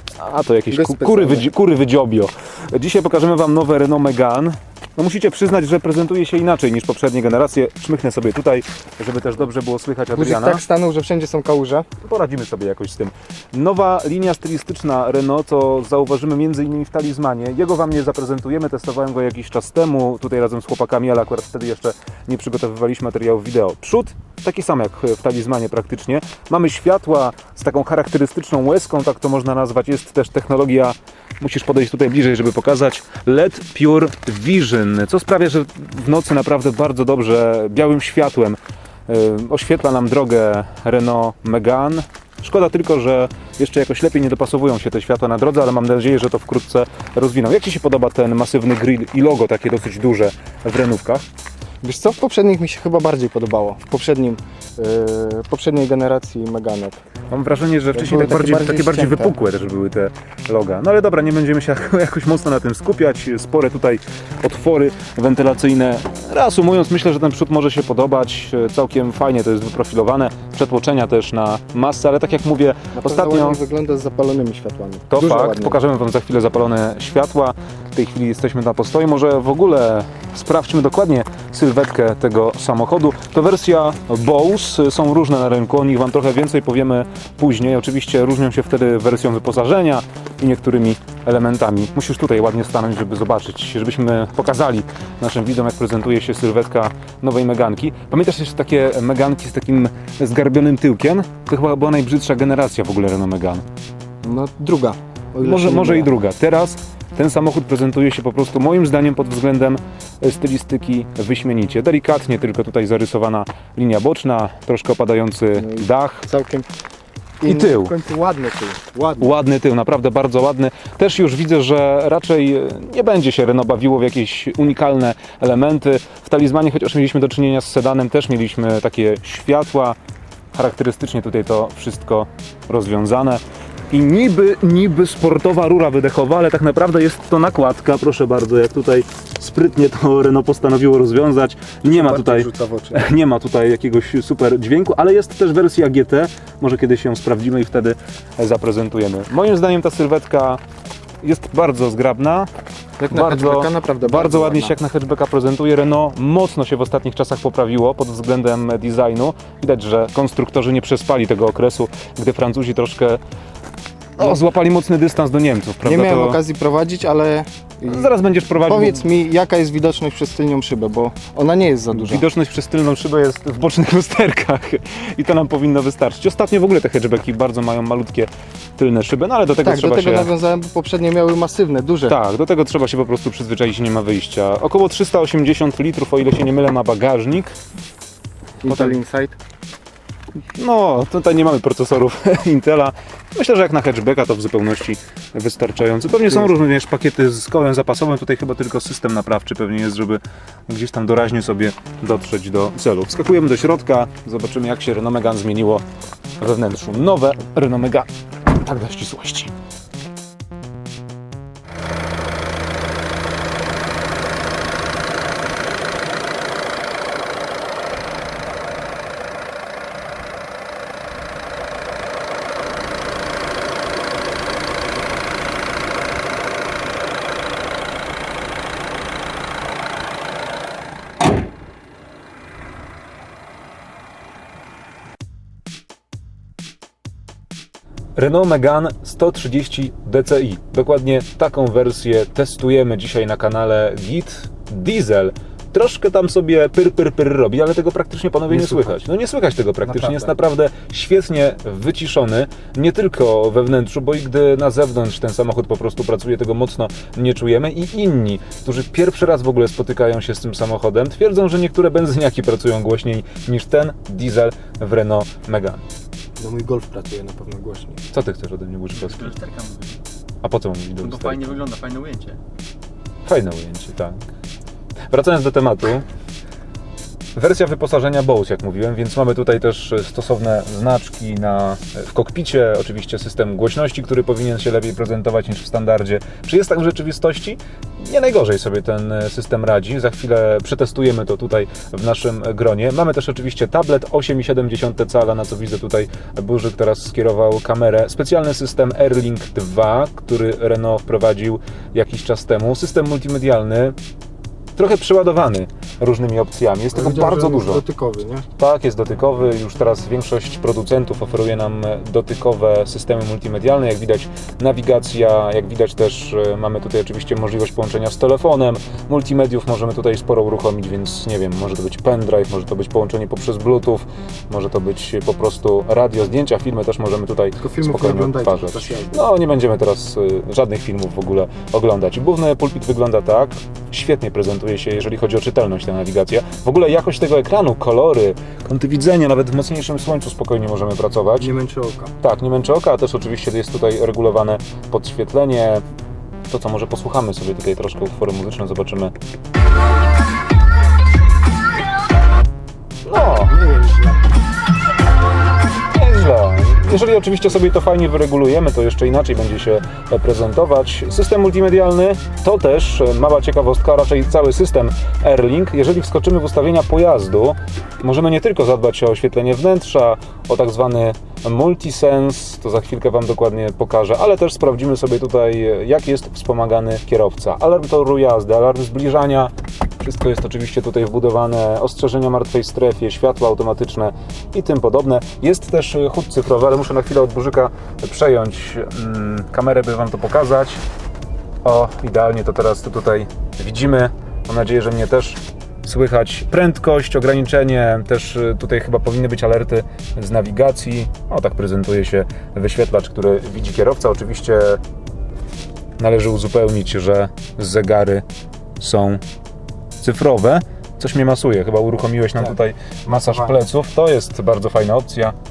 A to jakieś ku, kury, wydzi, kury wydziobio. Dzisiaj pokażemy Wam nowe Renault Megane. No musicie przyznać, że prezentuje się inaczej niż poprzednie generacje. Szmychnę sobie tutaj, żeby też dobrze było słychać Guzik Adriana. tak stanął, że wszędzie są kałuże. Poradzimy sobie jakoś z tym. Nowa linia stylistyczna Renault, co zauważymy m.in. w talizmanie. Jego Wam nie zaprezentujemy, testowałem go jakiś czas temu, tutaj razem z chłopakami, ale akurat wtedy jeszcze nie przygotowywaliśmy materiałów wideo. Przód taki sam jak w talizmanie praktycznie. Mamy światła z taką charakterystyczną łezką, tak to można nazwać. Jest też technologia, musisz podejść tutaj bliżej, żeby pokazać, LED Pure Vision, co sprawia, że w nocy naprawdę bardzo dobrze białym światłem y, oświetla nam drogę Renault Megane. Szkoda tylko, że jeszcze jakoś lepiej nie dopasowują się te światła na drodze, ale mam nadzieję, że to wkrótce rozwiną. Jak Ci się podoba ten masywny grill i logo takie dosyć duże w renówkach? Wiesz co, w poprzednich mi się chyba bardziej podobało. W poprzednim, yy, poprzedniej generacji Meganek. Mam wrażenie, że wcześniej tak bardziej, takie bardziej takie bardziej ścięte. wypukłe też były te loga. No ale dobra, nie będziemy się jakoś mocno na tym skupiać. Spore tutaj otwory wentylacyjne. Reasumując, myślę, że ten przód może się podobać. Całkiem fajnie to jest wyprofilowane. Przetłoczenia też na masę, ale tak jak mówię, Naprawdę ostatnio... wygląda z zapalonymi światłami. To Dużo fakt, ładniej. pokażemy Wam za chwilę zapalone światła. W tej chwili jesteśmy na postoju. Może w ogóle sprawdźmy dokładnie sylwetkę tego samochodu. To wersja Bose, są różne na rynku, o nich Wam trochę więcej powiemy później. Oczywiście różnią się wtedy wersją wyposażenia i niektórymi elementami. Musisz tutaj ładnie stanąć, żeby zobaczyć, żebyśmy pokazali naszym widzom, jak prezentuje się sylwetka nowej Meganki. Pamiętasz jeszcze takie Meganki z takim zgarbionym tyłkiem? To chyba była najbrzydsza generacja w ogóle Renault Megane. No druga. Może, może i druga. Teraz ten samochód prezentuje się po prostu moim zdaniem pod względem e, stylistyki wyśmienicie. Delikatnie tylko tutaj zarysowana linia boczna, troszkę opadający No dach. Całkiem I tył. W końcu ładny tył. Ładny. Ładny tył, naprawdę bardzo ładny. Też już widzę, że raczej e, nie będzie się Renault bawiło w jakieś unikalne elementy. W talizmanie, chociaż mieliśmy do czynienia z sedanem, też mieliśmy takie światła. Charakterystycznie tutaj to wszystko rozwiązane. I niby, niby sportowa rura wydechowa, ale tak naprawdę jest to nakładka, proszę bardzo, jak tutaj sprytnie to Renault postanowiło rozwiązać. Nie ma tutaj nie ma tutaj jakiegoś super dźwięku, ale jest też wersja GT. Może kiedyś ją sprawdzimy i wtedy zaprezentujemy. Moim zdaniem ta sylwetka jest bardzo zgrabna. Jak na bardzo, hatchbacka naprawdę bardzo ładnie się jak na hatchbacka prezentuje. Renault mocno się w ostatnich czasach poprawiło pod względem designu. Widać, że konstruktorzy nie przespali tego okresu, gdy Francuzi troszkę o, złapali mocny dystans do Niemców, Nie prawda? miałem To- okazji prowadzić, ale Zaraz będziesz prowadził. powiedz mi, jaka jest widoczność przez tylnią szybę, bo ona nie jest za duża. Widoczność przez tylną szybę jest w bocznych lusterkach i to nam powinno wystarczyć. Ostatnio w ogóle te hatchbacki bardzo mają malutkie tylne szyby, no ale do tego tak, do trzeba tego się... nawiązałem, bo poprzednie miały masywne, duże. Tak, do tego trzeba się po prostu przyzwyczaić nie ma wyjścia. Około 380 litrów, o ile się nie mylę, ma bagażnik. Intel Insight. No, tutaj nie mamy procesorów Intela. Myślę, że jak na hatchbacka to w zupełności wystarczający. Pewnie są również pakiety z kołem zapasowym. Tutaj chyba tylko system naprawczy pewnie jest, żeby gdzieś tam doraźnie sobie dotrzeć do celu. Wskakujemy do środka, zobaczymy jak się Renault Megane zmieniło we wnętrzu. Nowe Renault Megane. Tak dla ścisłości. Renault Megane 130 DCi. Dokładnie taką wersję testujemy dzisiaj na kanale Git Diesel. Troszkę tam sobie pyr, pyr, pyr robi, ale tego praktycznie panowie nie, Nie słychać. słychać. No nie słychać tego praktycznie, Naprawdę. jest naprawdę świetnie wyciszony, nie tylko we wnętrzu, bo i gdy na zewnątrz ten samochód po prostu pracuje, tego mocno nie czujemy i inni, którzy pierwszy raz w ogóle spotykają się z tym samochodem, twierdzą, że niektóre benzyniaki pracują głośniej niż ten diesel w Renault Megane. No mój Golf pracuje na pewno głośniej. Co ty chcesz ode mnie, Łuczkowski? Lusterka mówię. A po co mówić do No bo lusterka? fajnie wygląda, fajne ujęcie. Fajne ujęcie, tak. Wracając do tematu. Wersja wyposażenia Bose, jak mówiłem, więc mamy tutaj też stosowne znaczki na, w kokpicie, oczywiście system głośności, który powinien się lepiej prezentować niż w standardzie. Czy jest tak w rzeczywistości? Nie najgorzej sobie ten system radzi. Za chwilę przetestujemy to tutaj w naszym gronie. Mamy też oczywiście tablet 8,7 cala, na co widzę tutaj Burzyk teraz skierował kamerę. Specjalny system Airlink 2, który Renault wprowadził jakiś czas temu. System multimedialny, trochę przeładowany różnymi opcjami. Jest tego bardzo dużo. Dotykowy, nie? Tak, jest dotykowy. Już teraz większość producentów oferuje nam dotykowe systemy multimedialne. Jak widać nawigacja, jak widać też e, mamy tutaj oczywiście możliwość połączenia z telefonem. Multimediów możemy tutaj sporo uruchomić, więc nie wiem, może to być pendrive, może to być połączenie poprzez bluetooth, może to być po prostu radio, zdjęcia, filmy też możemy tutaj Tylko filmów spokojnie odtwarzać. No, nie będziemy teraz y, żadnych filmów w ogóle oglądać. Główny pulpit wygląda tak. Świetnie prezentuje się, jeżeli chodzi o czytelność, ta nawigacja. W ogóle jakość tego ekranu, kolory, kąty widzenia, nawet w mocniejszym słońcu spokojnie możemy pracować. Nie męczy oka. Tak, nie męczy oka, a też oczywiście jest tutaj regulowane podświetlenie. To co, może posłuchamy sobie tutaj troszkę utwory muzyczne, zobaczymy. No, Nie jest źle. Jeżeli oczywiście sobie to fajnie wyregulujemy, to jeszcze inaczej będzie się prezentować. System multimedialny to też e, mała ciekawostka, raczej cały system Airlink. Jeżeli wskoczymy w ustawienia pojazdu, możemy nie tylko zadbać o oświetlenie wnętrza, o tak zwany multisense, to za chwilkę Wam dokładnie pokażę, ale też sprawdzimy sobie tutaj, e, jak jest wspomagany kierowca. Alarm toru jazdy, alarm zbliżania, wszystko jest oczywiście tutaj wbudowane, ostrzeżenia martwej strefie, światła automatyczne i tym podobne. Jest też y, chód cyfrowy, ale muszę na chwilę od Burzyka przejąć mm, kamerę, by Wam to pokazać. O, idealnie to teraz tu tutaj widzimy. Mam nadzieję, że mnie też słychać. Prędkość, ograniczenie, też y, tutaj chyba powinny być alerty z nawigacji. O, tak prezentuje się wyświetlacz, który widzi kierowca. Oczywiście należy uzupełnić, że zegary są cyfrowe. Coś mnie masuje, chyba uruchomiłeś nam Tak. tutaj masaż pleców. To jest bardzo fajna opcja.